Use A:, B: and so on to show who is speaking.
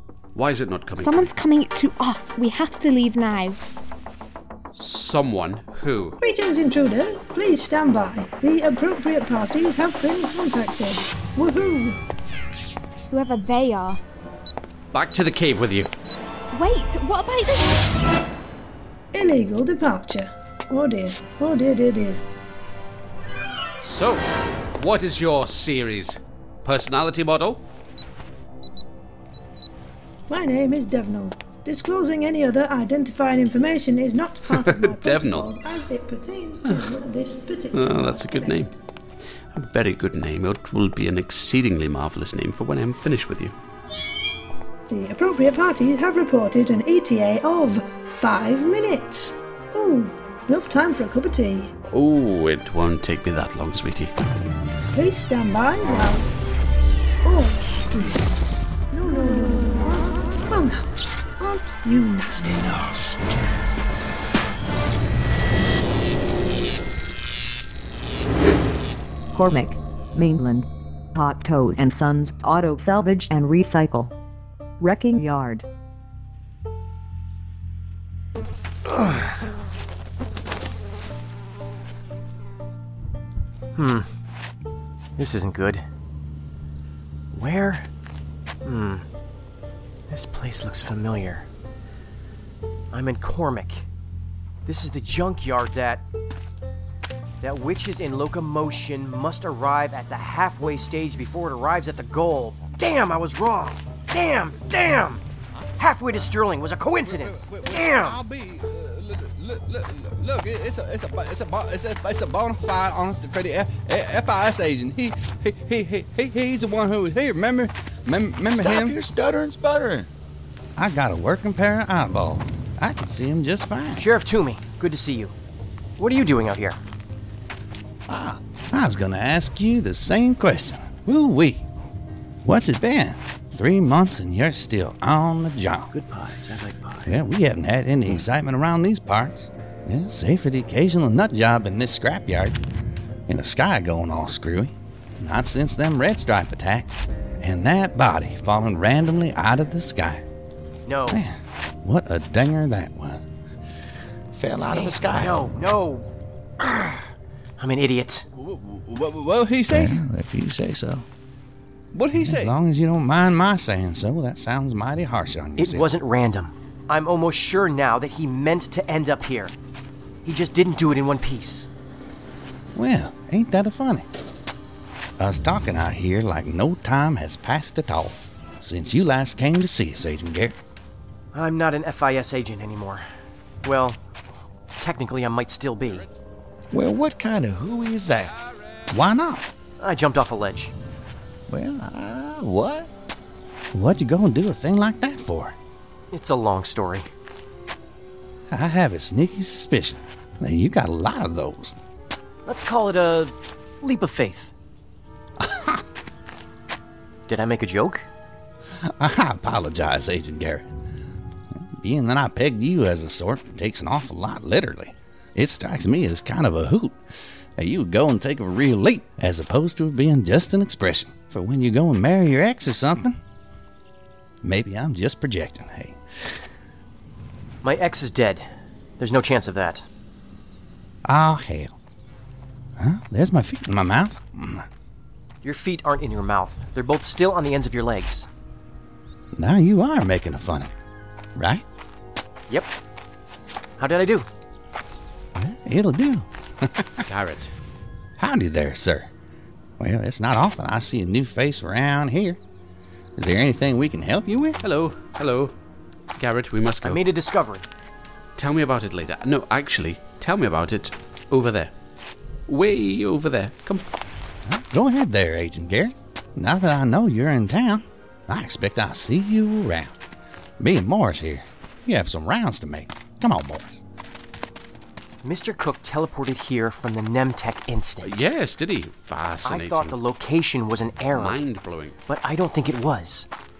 A: Why is it not coming?
B: Someone's coming to us. We have to leave now.
A: Someone who?
C: Greetings, intruder. Please stand by. The appropriate parties have been contacted. Woohoo!
B: Whoever they are.
A: Back to the cave with you.
B: Wait, what about this?
C: Illegal departure. Oh dear. Oh dear, dear, dear.
A: So, what is your series? Personality model?
C: My name is Devnall. Disclosing any other identifying information is not part of my
A: Devnall.
C: as it pertains to this particular.
A: Oh, that's a good name. A very good name. It will be an exceedingly marvelous name for when I'm finished with you.
C: The appropriate parties have reported an ETA of five minutes. Oh, enough time for a cup of tea.
A: Oh, it won't take me that long, sweetie.
C: Please stand by now. Oh, dear. No, no, no, no, no. Well, now, aren't you nasty? Nasty.
D: Cormac, Mainland. Hot Toad and Sons Auto Salvage and Recycle. Wrecking Yard.
E: Hmm. This isn't good. Where? Hmm. This place looks familiar. I'm in Cormac. This is the junkyard that. That witches in locomotion must arrive at the halfway stage before it arrives at the goal. Damn, I was wrong! Damn, damn! Halfway to Sterling was a coincidence! Damn!
F: I'll be. uh, Look, look, look, look, it- it's a, it's a, bo- it's a, bo- it's a, it's a bona fide, honest to credit F- F- FIS agent. He, he, he, he, he, he's the one who was here. Remember, remember, remember
G: Stop
F: him?
G: your
F: stuttering, sputtering.
G: I got a working pair of eyeballs. I can see him just fine.
E: Sheriff Toomey, good to see you. What are you doing out here?
F: Ah,
G: I was gonna ask you the same question. Woo wee. What's it been? Three months and you're still on the job.
E: Good pies. I like pies.
G: Yeah, we haven't had
F: Hmm.
G: any excitement around these parts. Yeah, save for the occasional nut job in this scrapyard. And the sky going all screwy. Not since them red stripe attack. and that body falling randomly out of the sky.
E: No.
G: What a dinger that was. Fell out of the
E: Dang,
G: sky.
E: No, no. I'm an idiot.
F: What, what he say?
G: Well, if you say so.
F: What he
G: As long as you don't mind my saying so, that sounds mighty harsh on you.
E: It
G: Sid.
E: wasn't random. I'm almost sure now that he meant to end up here. He just didn't do it in one piece.
G: Well, ain't that a funny? Us talking out here like no time has passed at all since you last came to see us, Agent Garrett.
E: I'm not an FIS agent anymore. Well, technically, I might still be.
G: Well, what kind of who is that? Why not?
E: I jumped off a ledge.
G: Well, uh, what? What you gonna do a thing like that for?
E: It's a long story.
G: I have a sneaky suspicion that you got a lot of those.
E: Let's call it a leap of faith. Did I make a joke?
G: I apologize, Agent Garrett. Being that I pegged you as a sort takes an awful lot literally. It strikes me as kind of a hoot that you would go and take a real leap as opposed to it being just an expression for when you go and marry your ex or something. Maybe I'm just projecting, hey.
E: My ex is dead. There's no chance of that.
G: Ah, hell. Huh? There's my feet in my mouth. Mm.
E: Your feet aren't in your mouth. They're both still on the ends of your legs.
G: Now you are making a funny, right?
E: Yep. How did I do?
G: It'll do.
A: Garrett.
G: Howdy there, sir. Well, it's not often I see a new face around here. Is there anything we can help you with?
A: Hello, hello. Garrett, we must go.
E: I made a discovery.
A: Tell me about it later. No, actually, tell me about it over there. Way over there. Come.
G: Go ahead there, Agent Garrett. Now that I know you're in town, I expect I'll see you around. Me and Morris here. You have some rounds to make. Come on, Morris.
E: Mr. Cook teleported here from the Nemtech incident.
A: Yes, did he?
E: I
A: Uh, Fascinating.
E: thought the location was an error.
A: Mind blowing.
E: But I don't think it was.